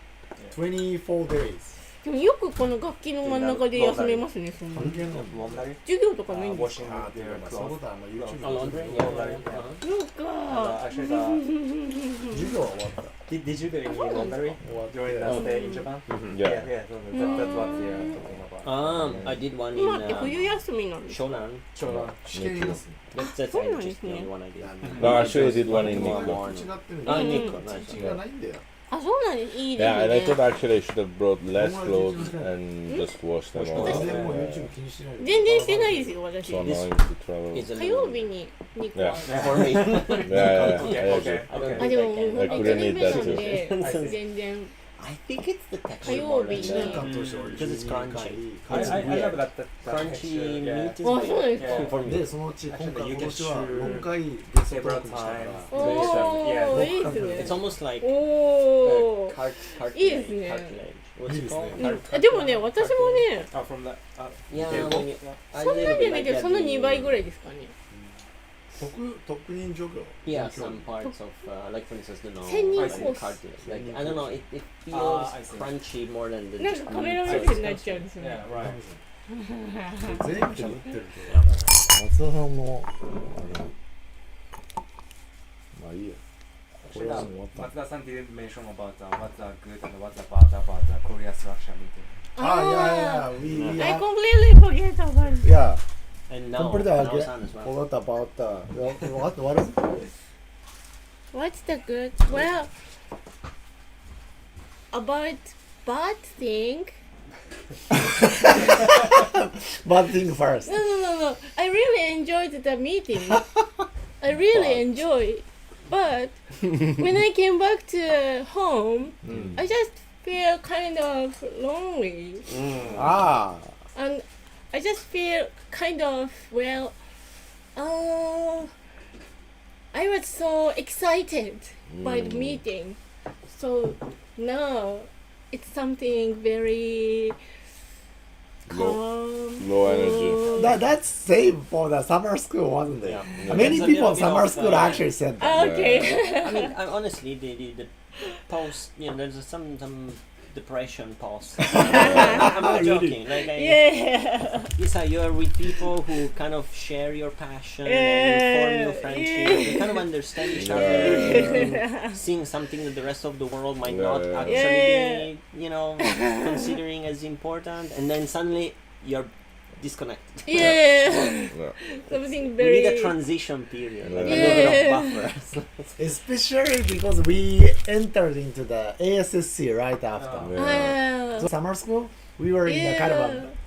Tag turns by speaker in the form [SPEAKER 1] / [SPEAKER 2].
[SPEAKER 1] 24 days
[SPEAKER 2] でもよくこの楽器の真ん中で休めますね。そんな
[SPEAKER 1] 関係ないもん
[SPEAKER 3] Laundry,
[SPEAKER 2] 授業とかない
[SPEAKER 3] uh,
[SPEAKER 2] んですか。
[SPEAKER 3] washing
[SPEAKER 1] ああで
[SPEAKER 3] their
[SPEAKER 1] もそういうこ
[SPEAKER 3] clothes.
[SPEAKER 1] とはまあ
[SPEAKER 4] a
[SPEAKER 1] YouTube
[SPEAKER 4] laundry,
[SPEAKER 3] Yeah, right.
[SPEAKER 4] yeah, right. Uh-huh.
[SPEAKER 3] Uh, actually, the,
[SPEAKER 2] そうか。
[SPEAKER 1] 授業は終わった
[SPEAKER 3] did, did you do any laundry
[SPEAKER 1] 終わって
[SPEAKER 3] during the stay in Japan?
[SPEAKER 5] Mhm,
[SPEAKER 3] Yeah,
[SPEAKER 5] yeah.
[SPEAKER 3] yeah, so that, that's what they are talking about.
[SPEAKER 4] Um, I did one
[SPEAKER 2] 今
[SPEAKER 4] in
[SPEAKER 2] って
[SPEAKER 4] uh,
[SPEAKER 2] 冬休みなんですか。
[SPEAKER 4] Shonan.
[SPEAKER 3] そうだ
[SPEAKER 1] 試験ですね
[SPEAKER 4] That's, that's
[SPEAKER 2] Shonan
[SPEAKER 4] just the
[SPEAKER 2] ですね。
[SPEAKER 4] only one I did.
[SPEAKER 1] いやね
[SPEAKER 5] No, actually, I did one in
[SPEAKER 1] 日本
[SPEAKER 5] ニ
[SPEAKER 4] Nikkei.
[SPEAKER 5] コ
[SPEAKER 1] が違ってるんだ
[SPEAKER 4] あ
[SPEAKER 1] よ
[SPEAKER 2] ニ
[SPEAKER 4] コ
[SPEAKER 1] うん
[SPEAKER 4] ない
[SPEAKER 1] 一日がないんだよ
[SPEAKER 2] あ、そうなんです。いいです
[SPEAKER 5] Yeah, and I
[SPEAKER 2] ね
[SPEAKER 5] thought。actually I should have brought less clothes and just washed them all.
[SPEAKER 1] 全
[SPEAKER 5] out.
[SPEAKER 1] 然もう
[SPEAKER 5] Yeah.
[SPEAKER 1] YouTube 気にしてない
[SPEAKER 2] 全然してないですよ、私
[SPEAKER 5] So。annoying to travel.
[SPEAKER 4] It's a
[SPEAKER 2] 火曜
[SPEAKER 4] little
[SPEAKER 2] 日
[SPEAKER 4] bit
[SPEAKER 2] に2個ある。
[SPEAKER 4] for me.
[SPEAKER 5] Yeah, yeah, yeah,
[SPEAKER 3] Okay,
[SPEAKER 5] I agree.
[SPEAKER 3] okay,
[SPEAKER 4] I don't
[SPEAKER 3] okay.
[SPEAKER 2] あでももう本当に1年目なんで
[SPEAKER 5] I
[SPEAKER 4] couldn't eat that too.
[SPEAKER 2] 全然
[SPEAKER 4] I think it's the texture.
[SPEAKER 2] 火曜
[SPEAKER 4] more
[SPEAKER 2] 日
[SPEAKER 4] than
[SPEAKER 2] に
[SPEAKER 1] 1年
[SPEAKER 4] the-
[SPEAKER 1] 間通して俺
[SPEAKER 4] Because it's
[SPEAKER 1] 12回
[SPEAKER 4] crunchy.
[SPEAKER 3] I,
[SPEAKER 1] 家
[SPEAKER 3] I,
[SPEAKER 1] 族
[SPEAKER 3] I love
[SPEAKER 4] weird.
[SPEAKER 3] that, that texture,
[SPEAKER 4] Crunchy
[SPEAKER 3] yeah.
[SPEAKER 4] meat is
[SPEAKER 2] あそうです
[SPEAKER 3] Yeah.
[SPEAKER 2] か
[SPEAKER 4] for me.
[SPEAKER 1] でそのうち今回
[SPEAKER 3] Actually, you can
[SPEAKER 1] 今年は
[SPEAKER 3] shoot
[SPEAKER 1] 6回ゲストトークもした
[SPEAKER 3] several
[SPEAKER 1] から
[SPEAKER 3] times.
[SPEAKER 2] おおいい
[SPEAKER 4] It's
[SPEAKER 2] ですね
[SPEAKER 4] almost like
[SPEAKER 2] お
[SPEAKER 4] uh,
[SPEAKER 2] お
[SPEAKER 4] cart, cartilage.
[SPEAKER 2] It is, yeah.
[SPEAKER 4] cartilage. What's it
[SPEAKER 1] いいですね。
[SPEAKER 4] called?
[SPEAKER 2] うん
[SPEAKER 4] Cart-
[SPEAKER 2] あでもね私もね
[SPEAKER 3] Oh, from the, uh,
[SPEAKER 4] Yeah,
[SPEAKER 3] table?
[SPEAKER 4] when you- I
[SPEAKER 2] そんなん
[SPEAKER 4] little
[SPEAKER 2] じ
[SPEAKER 4] bit
[SPEAKER 2] ゃない
[SPEAKER 4] like
[SPEAKER 2] けど
[SPEAKER 4] that.
[SPEAKER 2] その
[SPEAKER 4] you-
[SPEAKER 2] 2倍ぐらいですかね
[SPEAKER 1] 特特任除業
[SPEAKER 4] Yeah, some parts of, uh, like for instance, the no,
[SPEAKER 2] Sending
[SPEAKER 4] like
[SPEAKER 3] course.
[SPEAKER 4] cartilage. Like
[SPEAKER 1] Sending
[SPEAKER 4] I don't know, it, it feels
[SPEAKER 3] Ah, I see.
[SPEAKER 4] crunchy more than the
[SPEAKER 2] なん
[SPEAKER 4] just
[SPEAKER 2] かカメラ
[SPEAKER 4] meat.
[SPEAKER 2] 目線になっちゃうんですよね
[SPEAKER 3] yeah, right.
[SPEAKER 1] 全部喋ってるけど松田さんもあれまあいいやこれはもう終わった
[SPEAKER 3] Matsuda-san didn't mention about uh, what's uh, good and what's uh, bad about the Korea structure meeting.
[SPEAKER 1] ああいやいやい
[SPEAKER 2] I
[SPEAKER 1] や
[SPEAKER 2] completely forget about it
[SPEAKER 1] いや
[SPEAKER 4] And
[SPEAKER 1] Don't
[SPEAKER 4] now,
[SPEAKER 1] put it
[SPEAKER 4] now
[SPEAKER 1] again.
[SPEAKER 4] sun as well.
[SPEAKER 1] 終わった終わった終わった終わる
[SPEAKER 2] What's the good? Well about bad thing
[SPEAKER 1] バッティングファース
[SPEAKER 2] No no no no I really enjoyed the meeting I really enjoyed but when I came back to home
[SPEAKER 1] ト、うん、
[SPEAKER 2] I just feel kind of lonely
[SPEAKER 1] あ
[SPEAKER 2] and I just feel kind of well uh, I was so excited by
[SPEAKER 5] Mm.
[SPEAKER 2] the meeting so now it's something very calm
[SPEAKER 5] low energy.
[SPEAKER 1] あ
[SPEAKER 2] cool.
[SPEAKER 1] that, that's same for the summer school wasn't it、
[SPEAKER 4] Yeah.
[SPEAKER 1] many
[SPEAKER 4] It's a
[SPEAKER 1] people
[SPEAKER 4] little
[SPEAKER 1] in
[SPEAKER 4] bit
[SPEAKER 1] summer
[SPEAKER 4] of,
[SPEAKER 1] school
[SPEAKER 4] uh,
[SPEAKER 1] actually said that
[SPEAKER 2] Ah, okay
[SPEAKER 4] I mean, I, honestly, the, the the post, you know, there's some some depression post. I'm not joking. Like, I,
[SPEAKER 2] yeah
[SPEAKER 4] It's how you're with people who kind of share your passion and you form
[SPEAKER 2] Yeah,
[SPEAKER 4] new friendship.
[SPEAKER 2] yeah.
[SPEAKER 4] You kind of understand each
[SPEAKER 5] Yeah.
[SPEAKER 4] other. and Seeing something that the rest of the world might
[SPEAKER 5] Yeah,
[SPEAKER 4] not
[SPEAKER 5] yeah.
[SPEAKER 4] actually
[SPEAKER 2] Yeah,
[SPEAKER 4] be, you know, considering as important, and then suddenly you're disconnected.
[SPEAKER 2] yeah
[SPEAKER 5] Yeah.
[SPEAKER 2] something
[SPEAKER 4] We
[SPEAKER 2] very
[SPEAKER 4] need a transition period, like
[SPEAKER 2] Yeah.
[SPEAKER 4] a little bit of buffer.
[SPEAKER 1] especially because we entered into the ASSC right after
[SPEAKER 4] uh,
[SPEAKER 5] Yeah.
[SPEAKER 2] Ah.
[SPEAKER 1] so summer school we were in the
[SPEAKER 2] yeah.
[SPEAKER 1] kind of a-